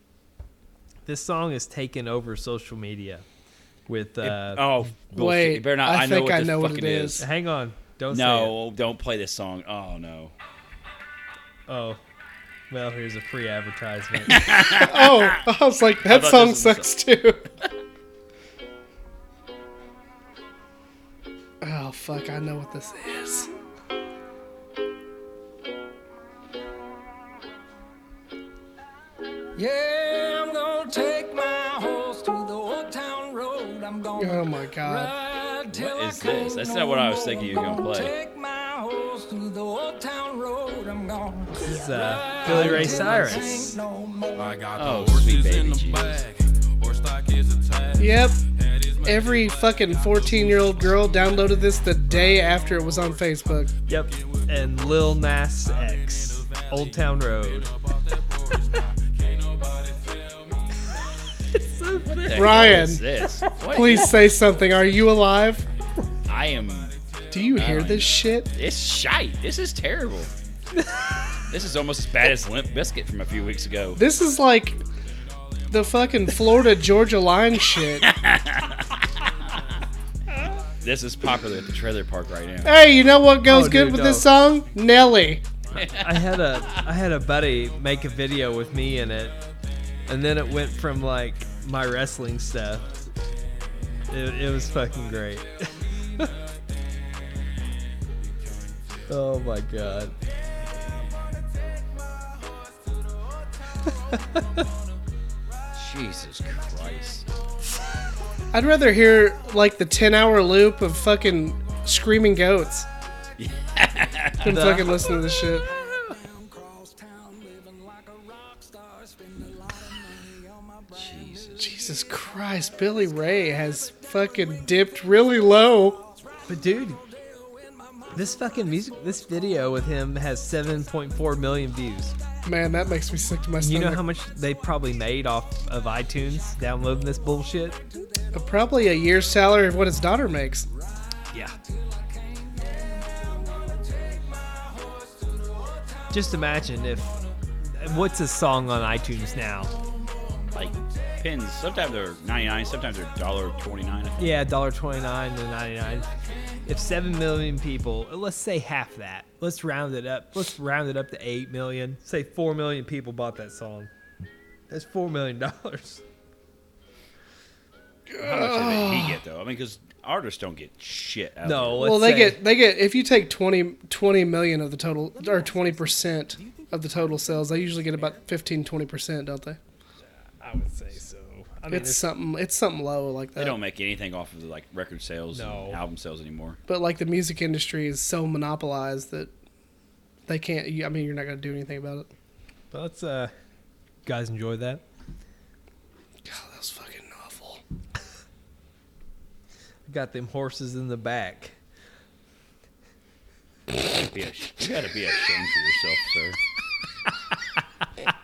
this song is taken over social media with. It- Uh, oh, bullshit. Wait, You better not. I I, know think what I this know what fucking it is. is. Hang on, don't say No, don't play this song. Oh no. it. Oh, well, here's a free advertisement. Oh, I was like, that thought song this was a sucks too. oh fuck, I know what this is. Yeah, I'm gonna take my horse to the old town road. I'm gonna Oh my god. ride till What I is this? can't That's no not what I was more. thinking you were gonna I'm play. Take my horse to the old town road. I'm gonna It's uh, Billy Ray Cyrus. no more. I got Oh, the sweet horses baby in the Jesus. bag. Horse stock is attached. Yep. Head is made Every fucking 14 year old girl downloaded this the day after it was on Facebook. Yep, and Lil Nas X, Old Town Road. off that porch now. Can't nobody tell me. What the hell Ryan, is this? What Please is- say something. Are you alive? I am. Do you hear don't this shit? It's shite. This is terrible. This is almost as bad as Limp Biscuit from a few weeks ago. This is like the fucking Florida Georgia line shit. This is popular at the trailer park right now. Hey, you know what goes Oh, good dude, with this song? Nelly. I had a I had a buddy make a video with me in it, and then it went from like my wrestling stuff. It, it was fucking great. oh my god. Jesus Christ. I'd rather hear like the 10 hour loop of fucking screaming goats than fucking listen to this shit. Down cross town, living like a rock star. Spend a lot of money on my brand Jesus Christ, Billy Ray has fucking dipped really low. But dude, this fucking music, this video with him has 7.4 million views. Man, that makes me sick to my You stomach. know how much they probably made off of iTunes downloading this bullshit? Uh, Probably a year's salary of what his daughter makes. Yeah. Just imagine if what's a song on iTunes now? Like pins. Sometimes they're 99, sometimes they're $1.29. I think. Yeah, dollar twenty nine to ninety nine. If seven million people, let's say half that. Let's round it up. Let's round it up to eight million. Say four million people bought that song. That's four million dollars. How much did he get, though? I mean, because artists don't get shit out No, of let's well, they say- get they get if you take 20, 20 million of the total or twenty percent of the total sales, they usually get about 15 20 percent, don't they? I would say so. I mean, It's something it's something low like They that. don't make anything off of the, like record sales No. and album sales anymore. But like the music industry is so monopolized that they can't. you- I mean, you're not gonna do anything about it. But let's uh, guys enjoy that. God, that was fucking awful. Got them horses in the back. Be a- you gotta be ashamed of yourself, sir.